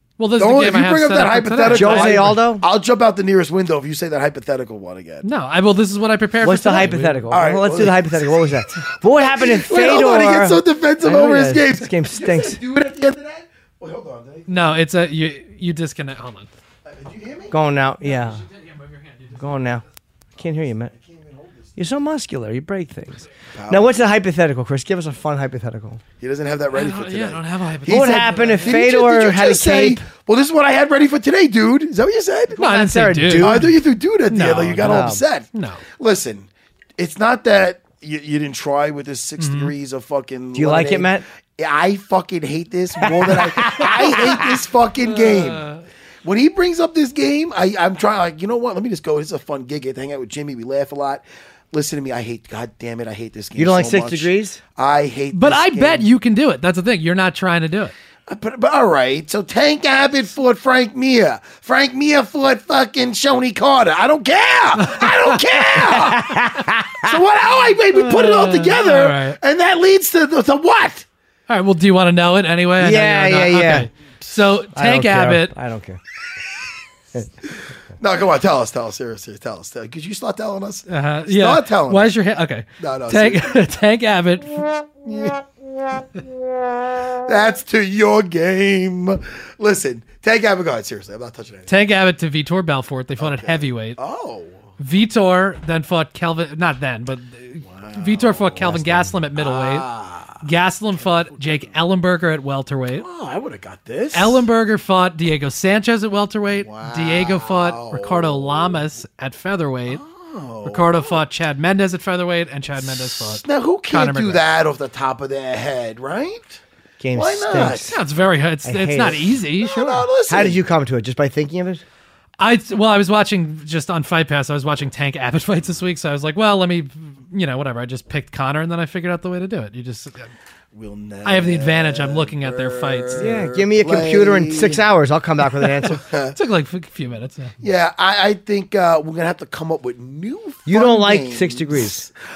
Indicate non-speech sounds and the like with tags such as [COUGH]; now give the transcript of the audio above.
Well, this Don't, is if the you game I have bring up set that for today. hypothetical, Jose I- Aldo? I'll jump out the nearest window if you say that hypothetical one again. No, I well, this is what I prepared. What's for the today. hypothetical? We- all right, Well, let's well, do the let's- hypothetical. What was [LAUGHS] that? What would happen if Wait, Fedor? hold on, he gets so defensive I know over he his does. games. This game [LAUGHS] stinks. Do it at the end of that? Wait, hold on. Did, We- No, it's a you. You disconnect. Hold on. I, did you hear me? Going now. Yeah. Going now. Can't hear you, man. You're so muscular. You break things. Now, what's the hypothetical, Chris? Give us a fun hypothetical. He doesn't have that ready I for don't- today. yeah, I don't have a hypothetical. He What would said- happen if Did you ju- did Fedor you had a just say, cape? Well, this is what I had ready for today, dude. Is that what you said? No, I didn't say Sarah, dude. dude. Oh, I thought you threw dude at the No, end. Like you got all no. upset. No. Listen, it's not that you, you didn't try with this 6 Mm-hmm. degrees of fucking. Do you like it, Matt? I fucking hate this more than I. I hate this fucking Uh. game. When he brings up this game, I, I'm trying. Like, you know what? Let me just go. It's a fun gig. I hang out with Jimmy. We laugh a lot. Listen to me. I hate. God damn it. I hate this game. You don't like so Six much. Degrees? I hate. But this I game. bet you can do it. That's the thing. You're not trying to do it. But, but all right, so Tank Abbott fought Frank Mir. Frank Mir fought fucking Shoney Carter. I don't care. I [LAUGHS] don't care. so what? How I made me put it all together, Uh, all right. and that leads to the, to what? All right. Well, do you want to know it anyway? I know Yeah, you're not- yeah, yeah. Okay. So I don't Tank care. Abbott. I don't care. No, come on, tell us, tell us, seriously, tell us. Tell, could you start telling us? Uh, yeah. Start telling Why us. is your hand okay? No, no, Tank [LAUGHS] Tank Abbott. That's to your game. Listen, Tank Abbott. Go ahead, seriously. I'm not touching anything. Tank Abbott to Vitor Belfort. They fought at heavyweight. Oh, Vitor then fought Kelvin, not then, but uh Vitor fought Kelvin Gaslam at middleweight. Ah. Gaslam fought Jake Ellenberger at welterweight. oh, I would have got this. Ellenberger fought Diego Sanchez at welterweight. Diego fought Ricardo Lamas at featherweight. Oh. Ricardo fought Chad Mendez at featherweight, and Chad Mendez fought. Now who can't Conor do McGregor. that off the top of their head, right? Game Why not? stinks. Yeah, it's very. It's, I it's hate not it. easy. Sure. No, no, listen. How did you come to it? Just by thinking of it? I well, I was watching just on Fight Pass. I was watching Tank Abbott [LAUGHS] fights this week, so I was like, well, let me, you know, whatever. I just picked Connor, and then I figured out the way to do it. You just, We'll I have the advantage. I'm looking at their fights. Yeah, give me a computer in six hours. I'll come back with an answer. [LAUGHS] It took like a few minutes. Yeah. Yeah, I, I think uh, we're gonna have to come up with new. You fun don't like names. Six Degrees.